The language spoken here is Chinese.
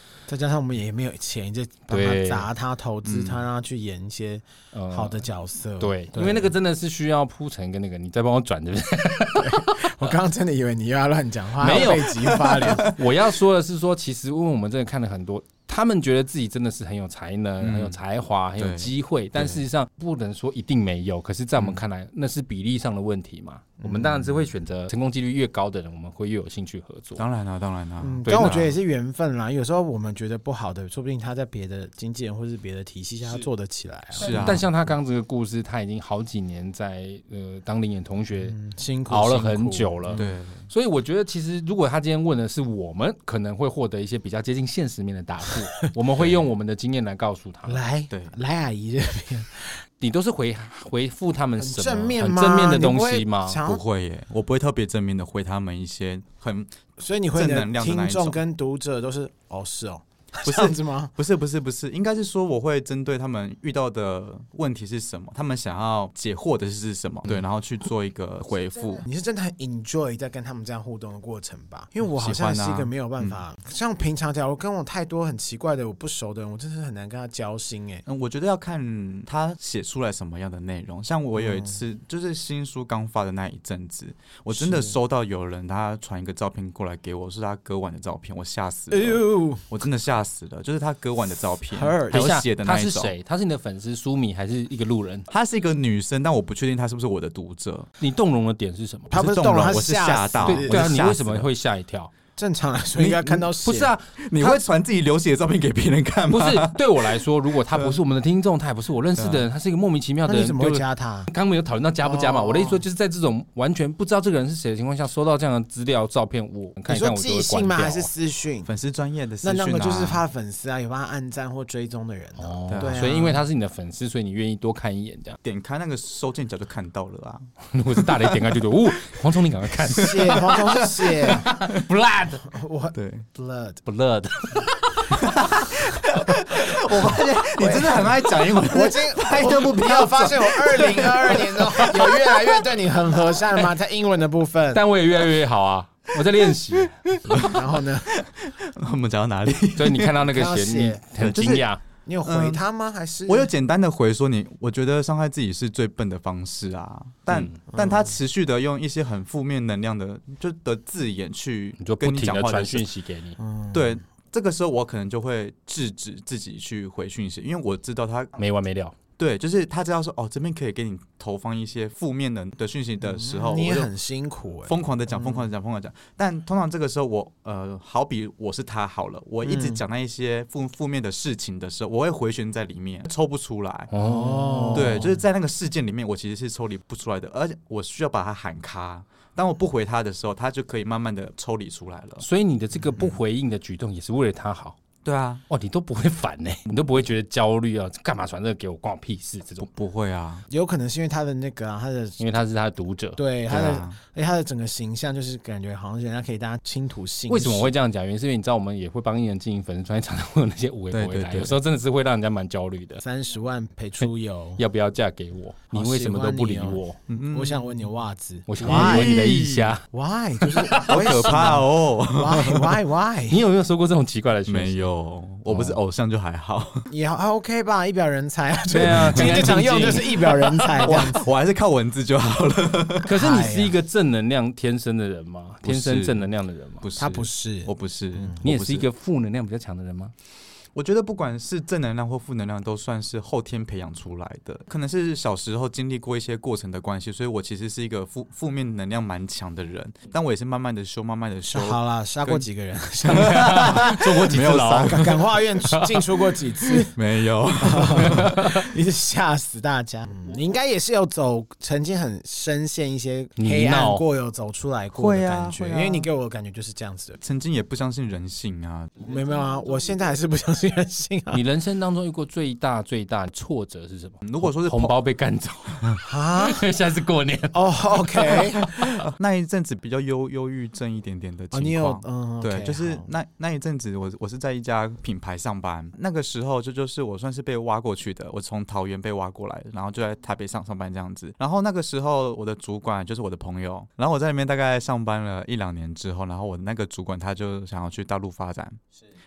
再加上我们也没有钱，就帮他对砸他、投资他，嗯让他去演一些呃，好的角色。对，因为那个真的是需要铺陈跟那个，你再帮我转对不对？我刚刚真的以为你又要乱讲 话，啊没有还被急发脸。我要说的是说，其实因为我们真的看了很多。他们觉得自己真的是很有才能、嗯很有才华、很有对机会，但事实上不能说一定没有。可是，在我们看来，那是比例上的问题嘛。我们当然是会选择成功几率越高的人，我们会越有兴趣合作。当然啦、当然啦、嗯，对但我那觉得也是缘分啦。有时候我们觉得不好的，说不定他在别的经纪人或是别的体系下他做得起来啊。是啊，但像他刚刚这个故事，他已经好几年在呃当林演同学嗯，辛苦熬了辛苦很久了，对所以我觉得其实如果他今天问的是我们，可能会获得一些比较接近现实面的答复，我们会用我们的经验来告诉他。来对来，阿姨这边你都是回回复他们很什么正面很吗？正面的你不东会西吗？想不要会耶，我不会特别正面的回他们一些很所以你会正的能量的那听一种众跟读者都是哦是哦，不是这样子吗？不是不是不是，应该是说我会针对他们遇到的问题是什么，他们想要解惑的是什么，对，然后去做一个回复。你是真的很 enjoy 在跟他们这样互动的过程吧？因为我好喜像欢是啊嗯一个没有办法，像平常假如跟我太多很奇怪的我不熟的人，我真是很难跟他交心哎、嗯，我觉得要看他写出来什么样的内容。像我有一哦次，就是新书刚发的那一阵子，我真的是收到有人他传一个照片过来给我，是他割腕的照片，我吓死哎了，呦，我真的吓死了，就是他割腕的照片， Hurt 还等有一下写的他那一是种。谁？他是你的粉丝苏米还是一个路人？她是一个女生，但我不确定她是不是我的读者。你动容的点是什么？他不是动了，了，他我是吓死到。对对我啊，是你吓为死什么了？会吓一跳？正常来说应该看到不血是，啊，你他会传自己流血的照片给别人看不吗？是 对我来说，如果他不是我们的听众，他也不是我认识的人，他是一个莫名其妙嗯的那人，你怎么会对不对加他？刚没有讨论到加不加嘛，哦我的意思说就是在这种完全不知道这个人是谁的情况下，收到这样的资料照片，我看你一说看我就寄会信关吗？掉还啊。是私讯？ 粉丝专业的私那讯那啊个就是他的粉丝啊，有帮他按赞或追踪的人啊。哦对啊对啊所以因为他是你的粉丝，所以你愿意多看一眼这样。 点开那个收件夹就看到了啊。如果是大雷点开就觉得，哦，黄虫你赶快 看血，黄总是血 ，blood 我对， blood。 blood，我发现 你真的很爱讲英 文，我今拍都不你必有要发现我二零二二年中有越来越对你很和善吗？在英文的部 分，但我也越来越好啊，我在练习。然后呢？我们讲到哪里？所以你看到那个看到鞋，血你很惊讶，你有回嗯他吗？还是我有简单的回说你，我觉得伤害自己是最笨的方式啊，但、嗯但他持续的用一些很负面能量的就的字眼去你就不跟你停讲的话传时候讯息给你，对，这个时候我可能就会制止自己去回讯息，因为我知道他没完没了。对，就是他知道说哦，这边可以给你投放一些负面的的讯息的时候，嗯你也我就很辛苦哎、疯狂的讲，疯狂的讲，疯狂的讲。但通常这个时候我，呃，好比我是他好了，我一直嗯讲那一些负负面的事情的时候，我会回旋在里面，抽不出来。哦，对，就是在那个事件里面，我其实是抽离不出来的，而且我需要把他喊卡。当我不回他的时候，他就可以慢慢的抽离出来了。所以你的这个不回应的举动也是为了他好。对啊，哦，你都不会烦呢、你都不会觉得焦虑啊？干嘛传这个给我，关我屁事？这不种，不会啊，有可能是因为他的那个、啊、他的因为他是他的读者。对他对的，啊而且他的整个形象就是感觉好像人家可以大家倾吐心事。为什么我会这样讲？原因是因为你知道，我们也会帮艺人经营粉丝专业，常常会有那些无为对不为对来，对有时候真的是会让人家蛮焦虑的。三十万陪 出游？要不要嫁给我？你好为什么都不理喜欢你我？嗯嗯我想闻你的袜子。我想 Why？问你的意下。 Why？就是好可怕哦。 Why Why Why？你有没有说过这种奇怪的讯息？ 没有，我不是偶像就还好，也还 OK 吧，一表人才啊。对啊就是今天最常用就是一表人才这样。我我还是靠文字就好了。可是你是一个正能量天生的人吗？不天是生正能量的人吗？不是，他不，是我不是，你也我不是一个。负能量比较强的人吗？我觉得不管是正能量或负能量，都算是后天培养出来的，可能是小时候经历过一些过程的关系，所以我其实是一个负负面能量蛮强的人，但我也是慢慢的修，慢慢的修。好啦，杀过几个 人， 做过几没有次 牢？感感化院进出过几次，没有，一直吓死大家。嗯你应该也是有走，曾经很深陷一些黑泥暗淖过，有走出来过的会啊感觉。会因啊为你给我的感觉就是这样子的。曾经也不相信人性啊，没有没有啊，我现在还是不相信人性啊你人生当中遇过最大最大的挫折是什么？如果说是红包被干走，啊！下次过年哦，OK， 那一阵子比较忧忧郁症一点点的哦，你情况有，嗯，对 OK，就是好那那一阵子我，我是在一家品牌上班，那个时候这就是我算是被挖过去的，我从桃园被挖过来的，然后就在台北上上班这样子。然后那个时候我的主管就是我的朋友，然后我在里面大概上班了一两年之后，然后我的那个主管他就想要去大陆发展，